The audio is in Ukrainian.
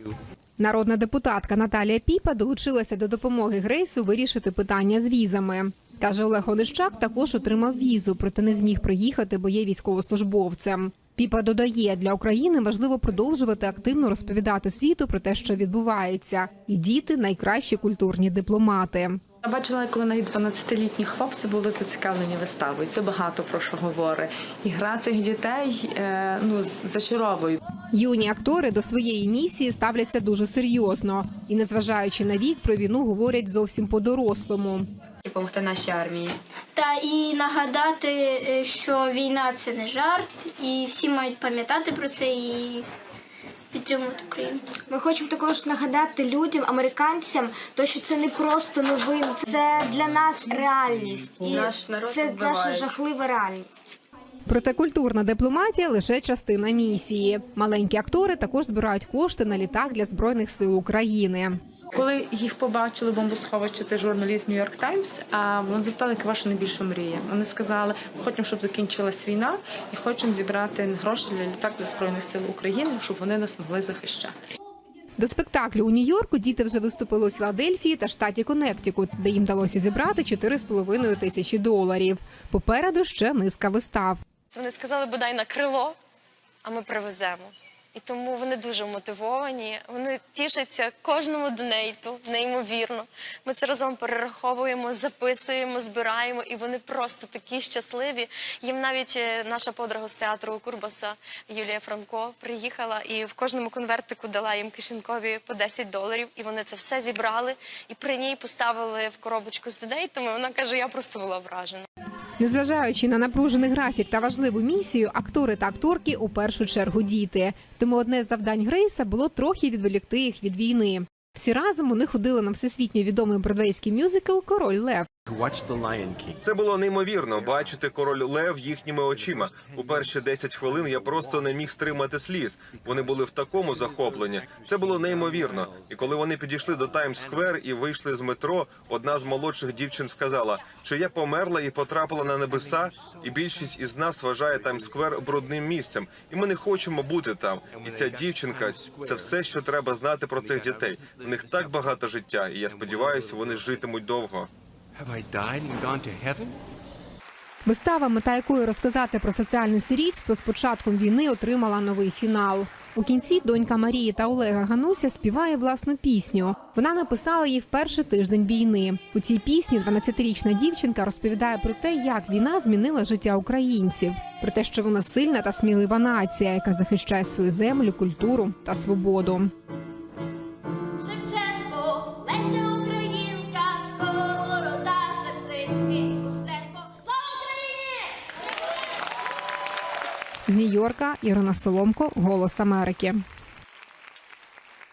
Народна депутатка Наталія Піпа долучилася до допомоги Грейсу вирішити питання з візами. Каже Олег Онищак також отримав візу, проте не зміг приїхати, бо є військовослужбовцем. Піпа додає, для України важливо продовжувати активно розповідати світу про те, що відбувається, і діти найкращі культурні дипломати. Я бачила, коли навіть 12-літні хлопці були зацікавлені виставою. Це багато про що говорить. І гра цих дітей е, ну зачаровує. Юні актори до своєї місії ставляться дуже серйозно і, незважаючи на вік, про війну говорять зовсім по-дорослому. допомогти нашій армії. Та і нагадати, е, що війна це не жарт, і всі мають пам'ятати про це і підтримувати Україну. Ми хочемо також нагадати людям, американцям, то що це не просто новин, це для нас реальність, і Наш народ це наша жахлива реальність. Проте культурна дипломатія лише частина місії. Маленькі актори також збирають кошти на літак для збройних сил України. Коли їх побачили бомбосховище, це журналіст New York Times, а вони запитали, яка ваша найбільша мрія. Вони сказали, ми хочемо, щоб закінчилась війна, і хочемо зібрати гроші для літак для збройних сил України, щоб вони нас могли захищати. До спектаклю у Нью-Йорку діти вже виступили у Філадельфії та штаті Коннектикут, де їм вдалося зібрати 4,5 тисячі доларів. Попереду ще низка вистав. Вони сказали, бодай на крило, а ми привеземо. І тому вони дуже мотивовані. Вони тішаться кожному донейту, неймовірно. Ми це разом перераховуємо, записуємо, збираємо, і вони просто такі щасливі. Їм навіть е, наша подруга з театру Курбаса Юлія Франко приїхала і в кожному конвертику дала їм кишенькові по 10 доларів. І вони це все зібрали і при ній поставили в коробочку з донейтами. Вона каже: я просто була вражена. Незважаючи на напружений графік та важливу місію, актори та акторки у першу чергу діти. Тому одне з завдань Грейса було трохи відволікти їх від війни. Всі разом вони ходили на всесвітньо відомий бродвейський мюзикл Король Лев. Це було неймовірно бачити король Лев їхніми очима. У перші 10 хвилин я просто не міг стримати сліз. Вони були в такому захопленні. Це було неймовірно. І коли вони підійшли до Таймс Сквер і вийшли з метро, одна з молодших дівчин сказала, що я померла і потрапила на небеса, і більшість із нас вважає Таймс Сквер брудним місцем, і ми не хочемо бути там. І ця дівчинка це все, що треба знати про цих дітей. У них так багато життя, і я сподіваюся, вони житимуть довго. Have I died and gone to heaven? Вистава, мета якої розказати про соціальне сирітство з початком війни отримала новий фінал. У кінці донька Марії та Олега Гануся співає власну пісню. Вона написала її в перший тиждень війни. У цій пісні 12-річна дівчинка розповідає про те, як війна змінила життя українців, про те, що вона сильна та смілива нація, яка захищає свою землю, культуру та свободу. Шевченко, Леся З Нью-Йорка Ірина Соломко, Голос Америки.